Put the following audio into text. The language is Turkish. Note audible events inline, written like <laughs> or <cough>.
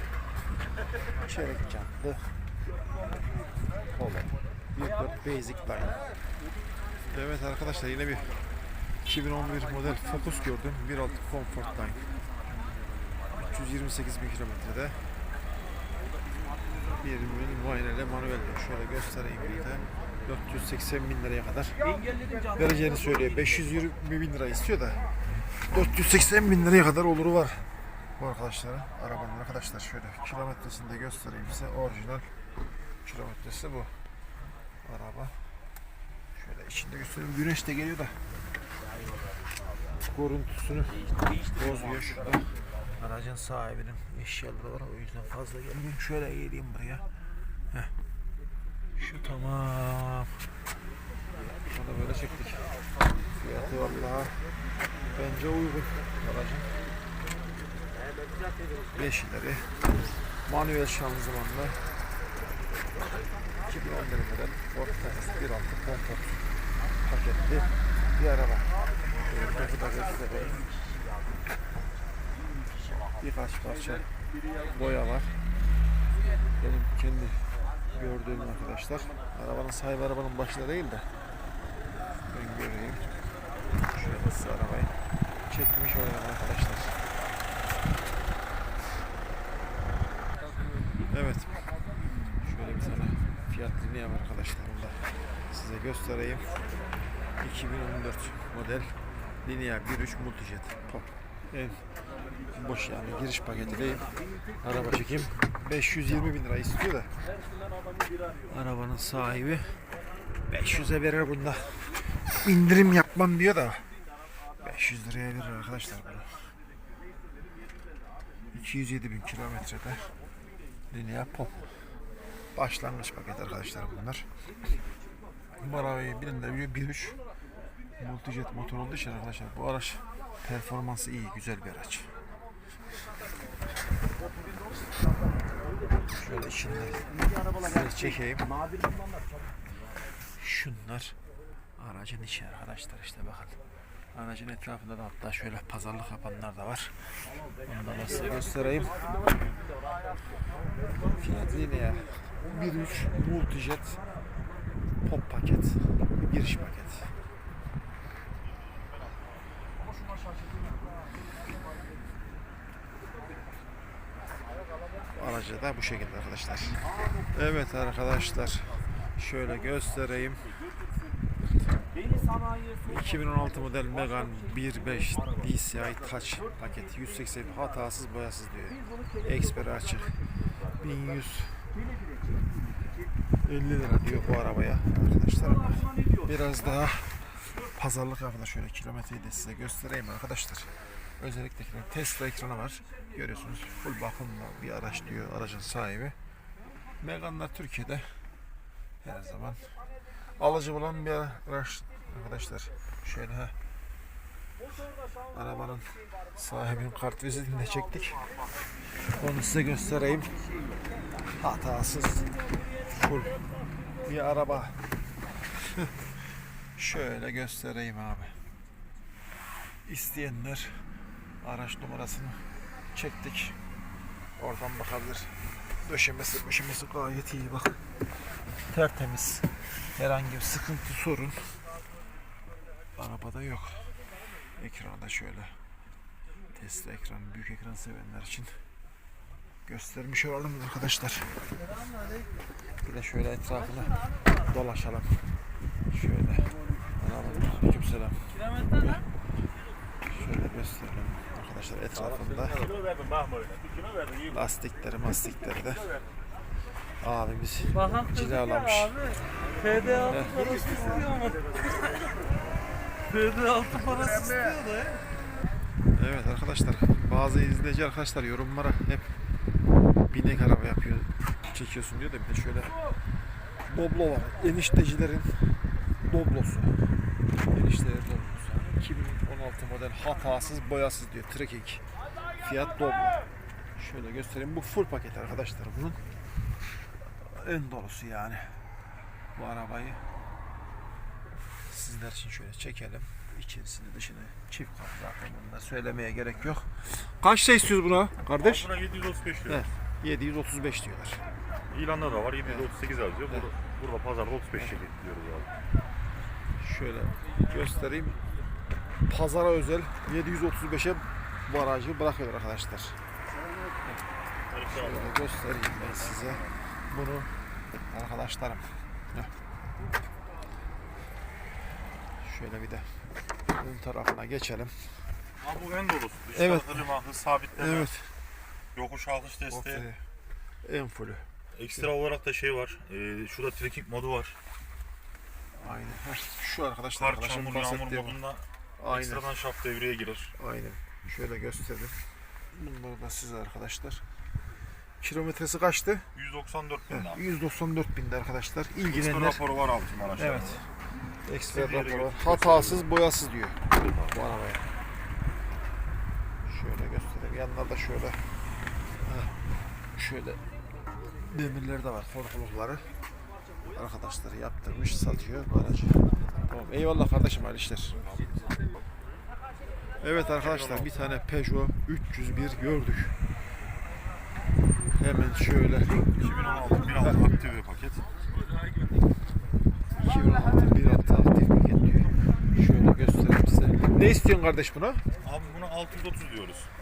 Çeyrek jantlı. Polo. 1.4 Basic Line. Evet arkadaşlar yine bir 2011 model Focus gördüm. 1.6 Comfort Line. 328 bin kilometrede. Bir mini muayenele manuel. Şöyle göstereyim bir de. 480 bin liraya kadar vereceğini söylüyor. 520 bin lira istiyor da 480 bin liraya kadar oluru var. Bu arkadaşların arabanın arkadaşlar şöyle kilometresini de göstereyim size. Orijinal kilometresi bu. Araba. Şöyle içinde göstereyim. Güneş de geliyor da görüntüsünü bozmuyor şurada. Aracın sahibinin eşyaları var o yüzden fazla gelmiyor. Şöyle geleyim buraya. Heh. Şu tamam. Bunu böyle çektik. Fiyatı vallahi bence uygun aracın. 5 ileri. Manuel şanzımanlı. 2011 model Ford Taxi 1.6 kompakt paketli bir araba. Şöyle kapıda göstereyim. Birkaç parça boya var. Benim kendi gördüğüm arkadaşlar. Arabanın sahibi arabanın başında değil de ben göreyim. Şöyle size arabayı çekmiş olalım arkadaşlar. Evet. Şöyle bir tane fiyat lineye var arkadaşlar. Onu da size göstereyim. 2014 model Linea 1.3 Multijet Pop. En boş yani giriş paketi değil. Araba çekeyim. 520 bin lira istiyor da. Arabanın sahibi 500'e verir bunda. İndirim yapmam diyor da. 500 liraya verir arkadaşlar bunu. 207 bin kilometrede Linea Pop. Başlangıç paket arkadaşlar bunlar. Bilenler biliyor 1.3 Multijet motor olduğu için arkadaşlar bu araç performansı iyi, güzel bir araç. Şöyle içinde size çekeyim. Şunlar aracın içi arkadaşlar işte bakın. Aracın etrafında da hatta şöyle pazarlık yapanlar da var. Onları da size göstereyim. Fiyat Linea 1.3 Multijet Pop paket. Giriş paket. Aracı da bu şekilde arkadaşlar. Evet arkadaşlar. Şöyle göstereyim. 2016 model Megane 1.5 DCI Touch paket 180 hatasız boyasız diyor. Eksper açık. 1150 lira diyor bu arabaya arkadaşlar. Biraz daha pazarlık yapın şöyle kilometreyi de size göstereyim arkadaşlar. Özellikle Tesla ekranı var. Görüyorsunuz full bakımlı bir araç diyor aracın sahibi. Megane'lar Türkiye'de her zaman alıcı olan bir araç arkadaşlar. Şöyle ha. Arabanın sahibinin kart vizitini de çektik. Onu size göstereyim. Hatasız. Full. Bir araba. <laughs> Şöyle göstereyim abi. İsteyenler araç numarasını çektik. Oradan bakabilir. Döşemesi, döşemesi gayet iyi bak. Tertemiz. Herhangi bir sıkıntı, sorun arabada yok. Ekranda şöyle Tesla ekranı, büyük ekran sevenler için göstermiş olalım arkadaşlar. De şöyle etrafına dolaşalım. Şöyle. Aleykümselam. Şöyle gösterelim arkadaşlar etrafında lastikleri mastikleri de abimiz cilalamış. abi. PD6 parası istiyor mu? PD6 parası istiyor da. Evet arkadaşlar bazı izleyici arkadaşlar yorumlara hep binek araba yapıyor çekiyorsun diyor da bir de şöyle Doblo var. Eniştecilerin Doblosu. Eniştelerin Doblosu. 2016 model hatasız boyasız diyor. Trekking. Fiyat Doblo. Şöyle göstereyim. Bu full paket arkadaşlar bunun. En dolusu yani. Bu arabayı sizler için şöyle çekelim. İçerisini dışını çift kat zaten bunlar söylemeye gerek yok. Kaçta istiyoruz buna kardeş? Buna 735 lira. Evet. 735 diyorlar. İlanda da var 738 yazıyor. Burada, burada pazarda 35 şekil diyoruz abi. Şöyle göstereyim. Pazara özel 735'e bu aracı bırakıyorlar arkadaşlar. Şöyle göstereyim ben size. Bunu arkadaşlarım. Heh. Şöyle bir de ön tarafına geçelim. Abi bu en dolusu. Dış Evet. sabitleme, Evet. Yokuş alkış desteği. Okey. En fullü. Ekstra olarak da şey var. E, şurada trekking modu var. Aynen. Heh, Şu arkadaşlar Kar, çamur, yağmur modunda Aynen. ekstradan şaft devreye girer. Aynen. Şöyle göstereyim. Bunları da size arkadaşlar. Kilometresi kaçtı? 194 bin lira. 194 binde arkadaşlar. Ekstra İlgilenenler. raporu var tüm araçlarda. Evet. Ekstra raporu var. Hatasız boyasız diyor bu arabaya. Şöyle göstereyim. Yanlarda şöyle. Şöyle demirleri de var. Korkulukları. Arkadaşları yaptırmış satıyor aracı. Tamam. Eyvallah kardeşim hayırlı işler. Evet arkadaşlar bir tane Peugeot 301 gördük. Hemen şöyle 2016 1.6 aktif bir paket. 2016 bir hatta aktif paket diyor. Şöyle göstereyim size. Ne istiyorsun kardeş buna? Abi buna 630 diyoruz.